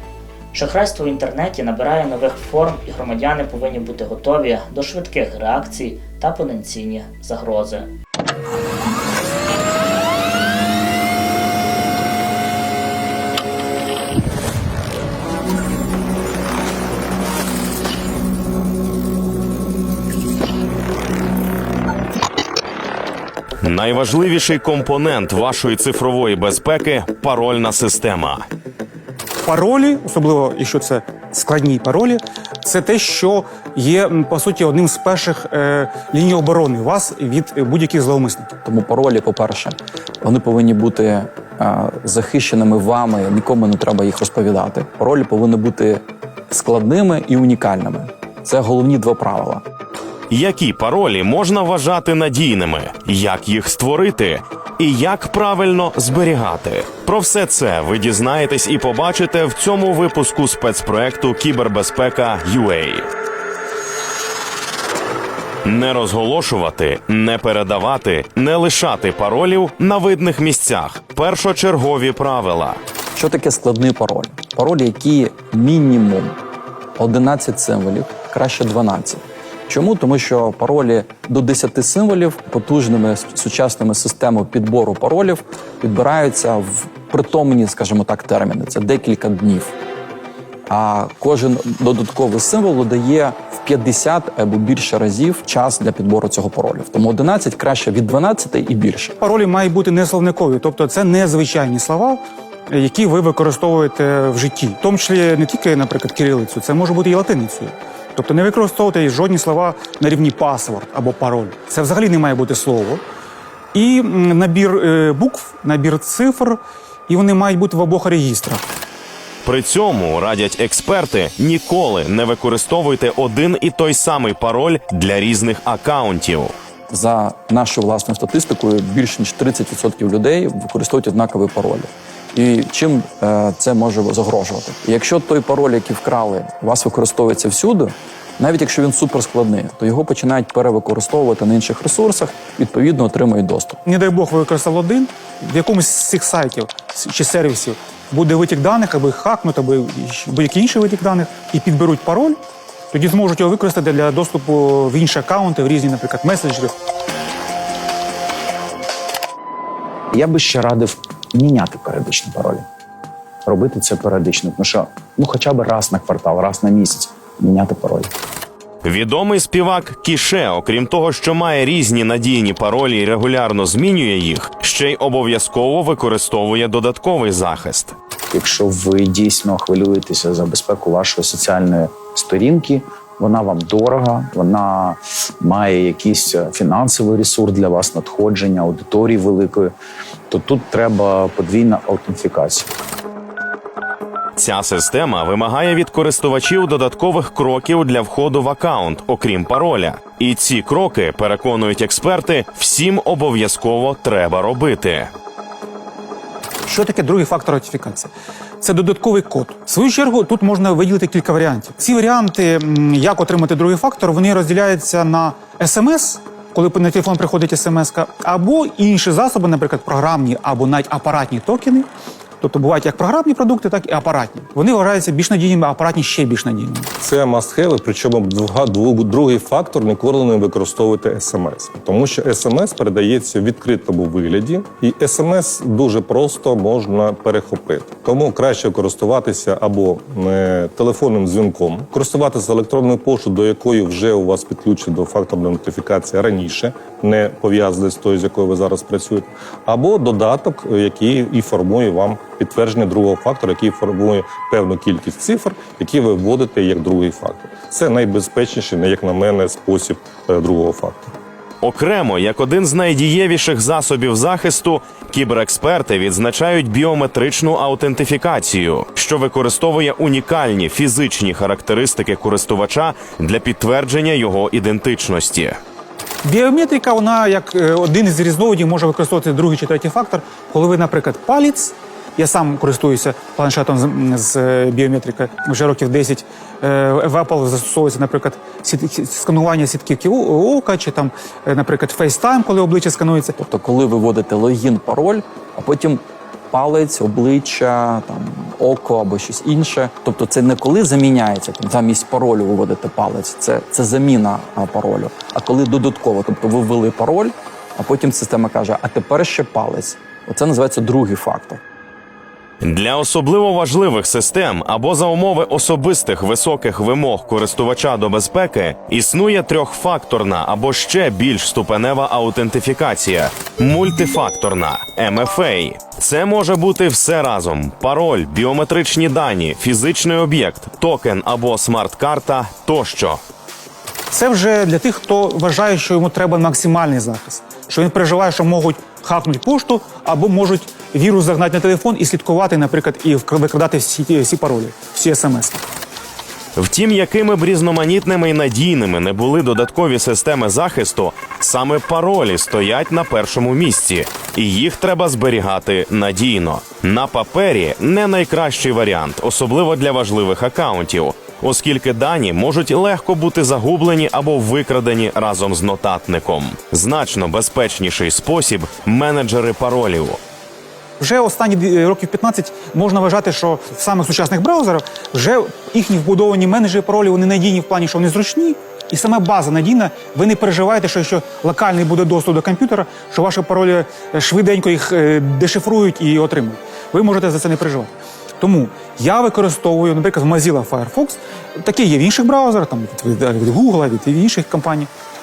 Шахрайство в інтернеті набирає нових форм, і громадяни повинні бути готові до швидких реакцій та потенційні загрози. Найважливіший компонент вашої цифрової безпеки парольна система. Паролі, особливо якщо це складні паролі, це те, що є по суті одним з перших е, ліній оборони вас від будь-яких зловмисників. Тому паролі, по-перше, вони повинні бути е, захищеними вами, нікому не треба їх розповідати. Паролі повинні бути складними і унікальними. Це головні два правила. Які паролі можна вважати надійними, як їх створити і як правильно зберігати. Про все це ви дізнаєтесь і побачите в цьому випуску спецпроекту Кібербезпека UA. Не розголошувати, не передавати, не лишати паролів на видних місцях. Першочергові правила. Що таке складний пароль? Паролі, які мінімум 11 символів, краще 12. Чому? Тому що паролі до 10 символів потужними сучасними системами підбору паролів підбираються в притомні, скажімо так, терміни. Це декілька днів. А кожен додатковий символ дає в 50 або більше разів час для підбору цього паролю. Тому 11 краще від 12 і більше. Паролі мають бути не словникові, тобто це не звичайні слова, які ви використовуєте в житті, в тому числі не тільки, наприклад, кирилицю, це може бути і латиницею. Тобто не використовувати жодні слова на рівні паспорт або пароль. Це взагалі не має бути слово. І набір е, букв, набір цифр, і вони мають бути в обох реєстрах. При цьому радять експерти ніколи не використовуйте один і той самий пароль для різних акаунтів. За нашою власною статистикою, більше ніж 30% людей використовують однакові паролі. І чим е, це може загрожувати? Якщо той пароль, який вкрали, у вас використовується всюди, навіть якщо він суперскладний, то його починають перевикористовувати на інших ресурсах, відповідно отримують доступ. Не дай Бог ви використали один, в якомусь з цих сайтів чи сервісів буде витік даних, або їх хакнуть, або будь-який інший витік даних, і підберуть пароль, тоді зможуть його використати для доступу в інші акаунти, в різні, наприклад, меседжери. Я би ще радив міняти періодично паролі. Робити це періодично, тому що ну хоча б раз на квартал, раз на місяць міняти паролі. Відомий співак Кіше, окрім того, що має різні надійні паролі і регулярно змінює їх, ще й обов'язково використовує додатковий захист. Якщо ви дійсно хвилюєтеся за безпеку вашої соціальної сторінки, вона вам дорога, вона має якийсь фінансовий ресурс для вас, надходження, аудиторії великої, то тут треба подвійна аутентифікація. Ця система вимагає від користувачів додаткових кроків для входу в акаунт, окрім пароля. І ці кроки, переконують експерти, всім обов'язково треба робити. Що таке другий фактор аутентифікації? Це додатковий код. В свою чергу тут можна виділити кілька варіантів. Ці варіанти, як отримати другий фактор, вони розділяються на смс, коли на телефон приходить смс, або інші засоби, наприклад, програмні або навіть апаратні токени, Тобто бувають як програмні продукти, так і апаратні. Вони вважаються більш надійними, а апаратні ще більш надійними. Це have, причому другий фактор ніколи не використовуйте смс, тому що смс передається в відкритому вигляді, і смс дуже просто можна перехопити. Тому краще користуватися або е, телефонним дзвінком, користуватися електронною поштою, до якої вже у вас підключена до факторної нотифікації раніше, не пов'язаний з тою, з якою ви зараз працюєте, або додаток, який і формує вам підтвердження другого фактора, який формує певну кількість цифр, які ви вводите як другий фактор. Це найбезпечніший, як на мене, спосіб е, другого фактора. Окремо, як один з найдієвіших засобів захисту, кіберексперти відзначають біометричну аутентифікацію, що використовує унікальні фізичні характеристики користувача для підтвердження його ідентичності. Біометрика, вона як е, один із різновидів може використовувати другий чи третій фактор, коли ви, наприклад, палець. Я сам користуюся планшетом з, е, вже років 10. Е, В Apple застосовується, наприклад, сканування сітківки ока, чи там, е, наприклад, FaceTime, коли обличчя сканується. Тобто, коли ви вводите логін, пароль, а потім палець, обличчя, там око або щось інше. Тобто, це не коли заміняється там замість паролю ви вводите палець, це, це заміна паролю. А коли додатково, тобто ви ввели пароль, а потім система каже, а тепер ще палець. Оце називається другий фактор. Для особливо важливих систем або за умови особистих високих вимог користувача до безпеки існує трьохфакторна або ще більш ступенева аутентифікація мультифакторна MFA. Це може бути все разом: пароль, біометричні дані, фізичний об'єкт, токен або смарт-карта тощо. Це вже для тих, хто вважає, що йому треба максимальний захист, що він переживає, що можуть хакнути пошту або можуть вірус загнати на телефон і слідкувати, наприклад, і викрадати всі, всі паролі, всі смс. Втім, якими б різноманітними і надійними не були додаткові системи захисту, саме паролі стоять на першому місці, і їх треба зберігати надійно. На папері не найкращий варіант, особливо для важливих акаунтів, оскільки дані можуть легко бути загублені або викрадені разом з нотатником. Значно безпечніший спосіб менеджери паролів. Вже останні років 15 можна вважати, що в самих сучасних браузерах вже їхні вбудовані менеджери паролів вони надійні в плані, що вони зручні, і саме база надійна. Ви не переживаєте, що якщо локальний буде доступ до комп'ютера, що ваші паролі е, швиденько їх е, дешифрують і отримують. Ви можете за це не переживати. Тому я використовую, наприклад, в Mozilla Firefox, такі є в інших браузерах, там від, від Google, від інших компаній.